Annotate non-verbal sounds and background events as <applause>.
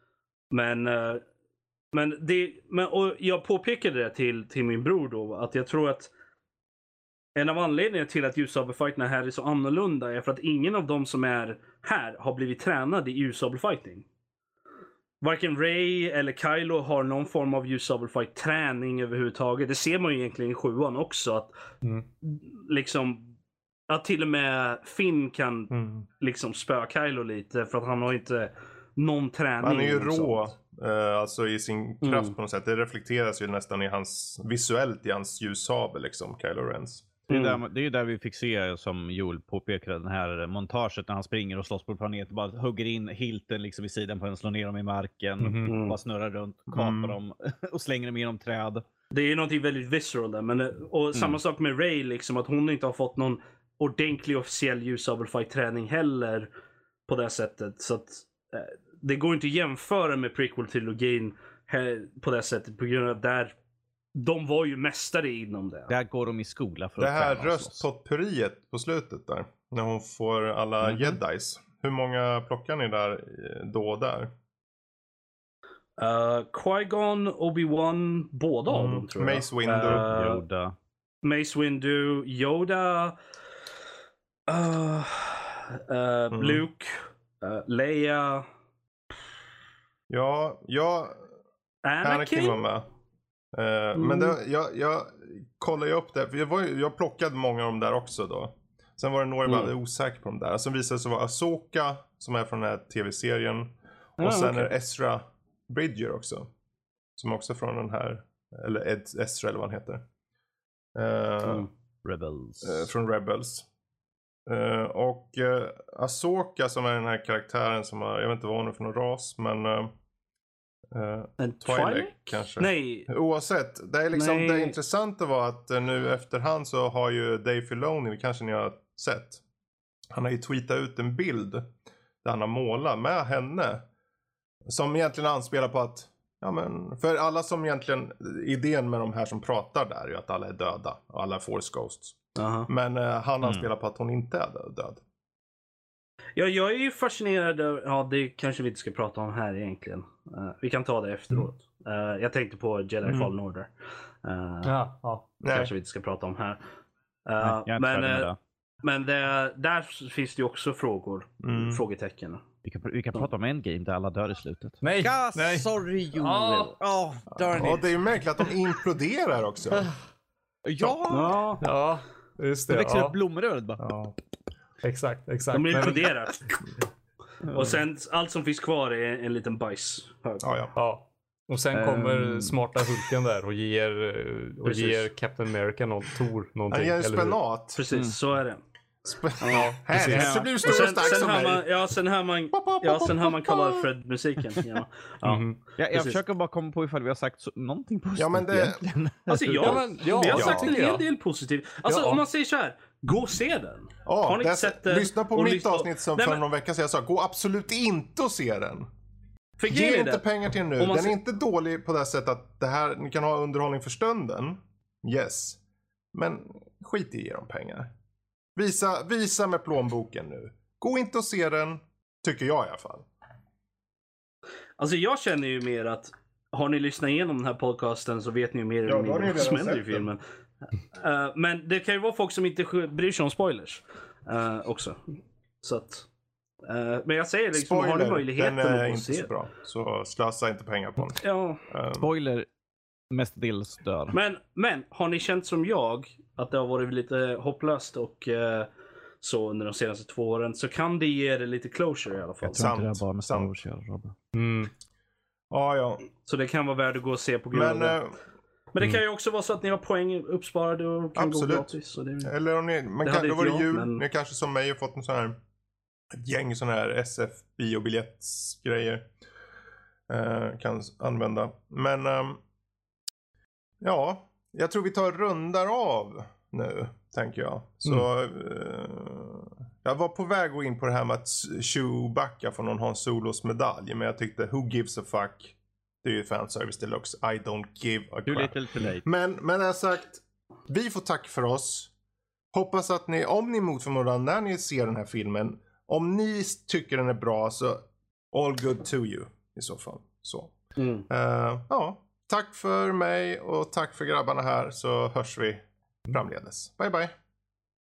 Men, eh, men, det, men och jag påpekade det till, till min bror då att jag tror att en av anledningarna till att ljussabelfighterna här är så annorlunda är för att ingen av dem som är här har blivit tränade i ljussabelfighting. Varken Ray eller Kylo har någon form av ljussabelfight träning överhuvudtaget. Det ser man ju egentligen i sjuan också. Att Mm. liksom att till och med Finn kan mm. liksom spöa Kylo lite för att han har inte någon träning. Han är ju rå, sånt. eh, alltså i sin kraft Mm. på något sätt. Det reflekteras ju nästan i hans, visuellt i hans ljussabel liksom, Kylo Rens. Det är, Mm. där, det är ju där vi fick se, som Joel påpekade, det här montaget när han springer och slåss på planeten. Bara hugger in hilten liksom i sidan på den, slår ner dem i marken. Mhm. Mm. Bara snurrar runt, kapar Mm. dem <laughs> och slänger dem genom träd. Det är ju någonting väldigt visceral där. Men, och samma sak med Ray, liksom att hon inte har fått någon ordentlig officiell ljusabelfight-träning heller. På det sättet. Så att eh, det går inte att jämföra med prequel-trilogin på det sättet. På grund av att där, de var ju mästare inom det. Där går de i skola för Det att här träna och slåss. röstpotpurriet på slutet där. När hon får alla Mhm. jedis. Hur många plockar ni där eh, då och där? Uh, Qui-Gon, Obi-Wan, båda av Mm. dem tror jag. Mace Windu. Eh, Yoda. Mace Windu, Yoda, uh, uh, Mm. Luke, uh, Leia, Ja, jag... Anakin Anakin. var med. Eh, Mm. Men det, jag, jag kollade ju upp det. För jag, var, jag plockade många av dem där också då. Sen var det några jag var Mm. osäker på de där. Sen visade det sig vara Asoka som är från den här tv-serien. Och Ah, sen okej. är det Ezra Bridger också. Som också är från den här, eller Ed, Ezra eller vad han heter. Eh, Mm. Rebels. eh, från Rebels. Eh, och uh, Asoka som är den här karaktären som har, jag vet inte vad hon är för någon ras men uh, En Twi'lek kanske. Nej. Oavsett, det är liksom Nej. det intressanta var att eh, nu efterhand så har ju Dave Filoni, kanske ni har sett. Han har ju tweetat ut en bild där han har målat med henne. Som egentligen anspelar på att, ja men, för alla som egentligen, idén med de här som pratar där är ju att alla är döda. Och alla är force ghosts. Aha. Men eh, han Mm. anspelar på att hon inte är dö- död. Ja, jag är ju fascinerad. av- Ja, det kanske vi inte ska prata om här egentligen. Eh, vi kan ta det efteråt. Eh, jag tänkte på Jedi Mm. Fallen Order. Uh, Ja, ja. Nej. kanske vi inte ska prata om här. Eh, Nej, men det. men det, där finns det ju också frågor. Mm. Frågetecken. Vi kan, vi kan prata om en game där alla dör i slutet. Nej, Ja, nej. sorry Joel. Oh, darn Och it. det är ju märkligt att de imploderar också. <laughs> Ja! Ja, Ja, just Det det. växer ja. upp blommor över bara. Ja. Exakt, exakt. de Men- imploderar. <laughs> Och sen allt som finns kvar är en liten bajshög. Ja, ja. Ja. Och sen kommer Ehm. smarta Hulken där och ger, eh, och Precis. ger Captain America någon, Tor någonting. Han ger spenat. Precis, Mm. så är det. Sp- Ja, här, så blir du stor och sen, stark sen som mig. man, ja, sen hör man, ja, sen hör man Karl Alfred-musiken. Ja. <laughs> Ja. Mhm. Jag, jag Precis. försöker bara komma på ifall vi har sagt så, någonting positivt Ja, men det- egentligen. <laughs> Alltså jag, Ja, men- ja, vi har ja, sagt en hel jag. del positivt. Alltså Ja. om man säger så här, gå och se den. Ja, Har ni inte sett det? Lyssna på mitt lyssna- avsnitt som Nej, för men- någon vecka sedan jag sa, gå absolut inte och se den. För Ge är inte det, pengar till den nu. Den är ser- inte dålig på det sättet att det här, ni kan ha underhållning för stunden. Yes. Men skit i att ge dem pengar. Visa, visa med plånboken nu. Gå inte och se den, tycker jag i alla fall. alltså jag känner ju mer att har ni lyssnat igenom den här podcasten så vet ni ju mer Ja, eller har mindre vad som händer i filmen. Eh, men det kan ju vara folk som inte bryr sig om spoilers eh, också. Så att, eh, men jag säger liksom, har ni Spoiler, möjligheten den är att inte se så bra. Så slösa inte pengar på den. Ja, Um, Spoiler, mestadels dör. Men, men har ni känt som jag att det har varit lite hopplöst och eh, så under de senaste två åren så kan det ge er lite closure i alla fall. jag tror inte det har bara med Star. Wars Robin. Mm. ja, ja. Så det kan vara värt att gå och se på grund av Men, det. eh, Men det kan ju också vara så att ni har poäng uppsparade och kan Absolut. gå gratis. Så det, eller om ni, man Det kan, då var det jul. men- Ni kanske som mig har fått en sån här, ett gäng sån här SF biobiljettsgrejer. Eh, kan använda. Men, ehm, ja, jag tror vi tar rundar av nu, tänker jag. Så, eh, jag var på väg att gå in på det här med att Chewbacca får någon ha en Solos medalj. Men jag tyckte, who gives a fuck? Det är ju fanservice deluxe. I don't give a Too crap. little too late. Men det här sagt, vi får tack för oss. Hoppas att ni, om ni mot förmodan när ni ser den här filmen, om ni tycker den är bra så all good to you i så fall. Så. mm. Eh, ja, tack för mig och tack för grabbarna här så hörs vi framledes. Bye bye.